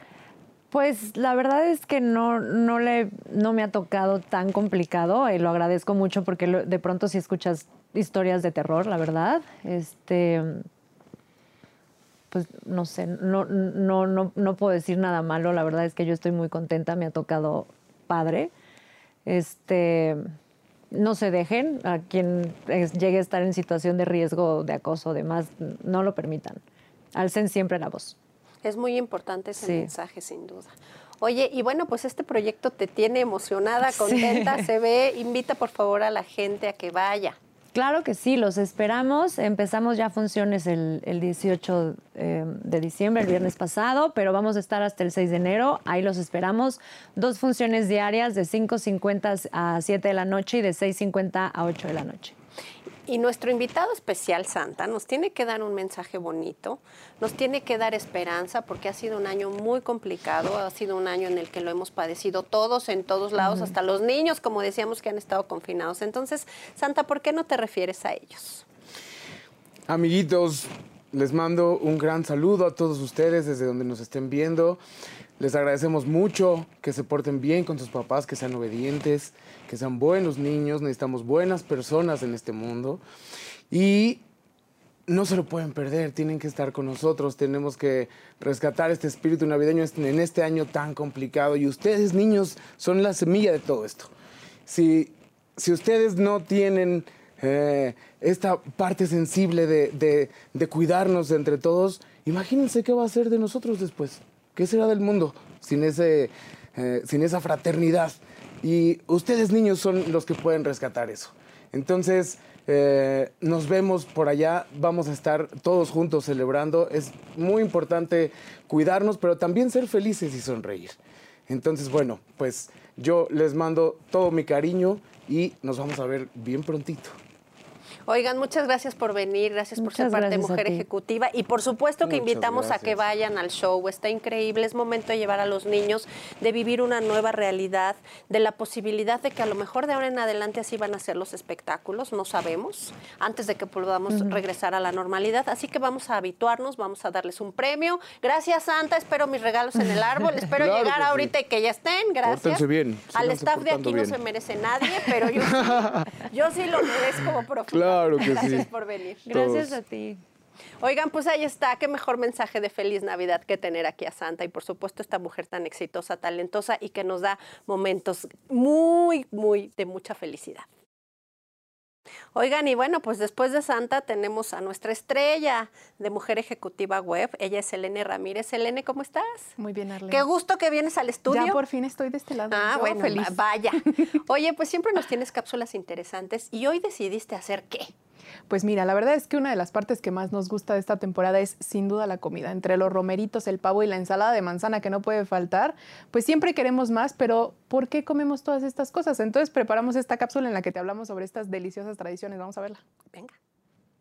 Pues la verdad es que no, no, le, no me ha tocado tan complicado y lo agradezco mucho porque de pronto si escuchas historias de terror, la verdad, este, pues no sé, no, no, no, no puedo decir nada malo, la verdad es que yo estoy muy contenta, me ha tocado padre. Este, no se dejen, a quien llegue a estar en situación de riesgo, de acoso, demás, no lo permitan. Alcen siempre la voz. Es muy importante ese Sí. mensaje, sin duda. Oye, y bueno, pues este proyecto te tiene emocionada, Sí. contenta, se ve. Invita por favor a la gente a que vaya. Claro que sí, los esperamos. Empezamos ya funciones el, el 18 eh, de diciembre, el viernes pasado, pero vamos a estar hasta el 6 de enero. Ahí los esperamos. Dos funciones diarias de 5.50 a 7 de la noche y de 6.50 a 8 de la noche. Y nuestro invitado especial, Santa, nos tiene que dar un mensaje bonito, nos tiene que dar esperanza, porque ha sido un año muy complicado, ha sido un año en el que lo hemos padecido todos, en todos lados, hasta los niños, como decíamos, que han estado confinados. Entonces, Santa, ¿por qué no te refieres a ellos? Amiguitos, les mando un gran saludo a todos ustedes desde donde nos estén viendo. Les agradecemos mucho que se porten bien con sus papás, que sean obedientes, que sean buenos niños. Necesitamos buenas personas en este mundo. Y no se lo pueden perder, tienen que estar con nosotros, tenemos que rescatar este espíritu navideño en este año tan complicado. Y ustedes, niños, son la semilla de todo esto. Si, si ustedes no tienen eh, esta parte sensible de, de cuidarnos entre todos, imagínense qué va a ser de nosotros después. ¿Qué será del mundo sin, ese, eh, sin esa fraternidad? Y ustedes niños son los que pueden rescatar eso. Entonces, eh, nos vemos por allá, vamos a estar todos juntos celebrando. Es muy importante cuidarnos, pero también ser felices y sonreír. Entonces, bueno, pues yo les mando todo mi cariño y nos vamos a ver bien prontito. Oigan, muchas gracias por venir, gracias por ser parte de Mujer Ejecutiva y por supuesto que invitamos a que vayan al show, está increíble, es momento de llevar a los niños, de vivir una nueva realidad, de la posibilidad de que a lo mejor de ahora en adelante así van a ser los espectáculos, no sabemos, antes de que podamos regresar a la normalidad, así que vamos a habituarnos, vamos a darles un premio. Gracias Santa, espero mis regalos en el árbol, espero llegar ahorita y que ya estén, gracias. bien. Al staff de aquí no se merece nadie, pero yo sí, yo sí lo merezco como profesor. Claro que Gracias por venir. Gracias a ti. Oigan, pues ahí está, qué mejor mensaje de feliz Navidad que tener aquí a Santa y por supuesto esta mujer tan exitosa, talentosa y que nos da momentos muy, muy de mucha felicidad. Oigan, y bueno, pues después de Santa tenemos a nuestra estrella de Mujer Ejecutiva Web. Ella es Elene Ramírez. Elene, ¿cómo estás? Muy bien, Arlene. Qué gusto que vienes al estudio. Ya por fin estoy de este lado. Ah, bueno, feliz. vaya. Oye, pues siempre nos tienes cápsulas interesantes y hoy decidiste hacer qué? Pues mira, la verdad es que una de las partes que más nos gusta de esta temporada es sin duda la comida. Entre los romeritos, el pavo y la ensalada de manzana que no puede faltar, pues siempre queremos más, pero ¿por qué comemos todas estas cosas? Entonces preparamos esta cápsula en la que te hablamos sobre estas deliciosas tradiciones. Vamos a verla. Venga.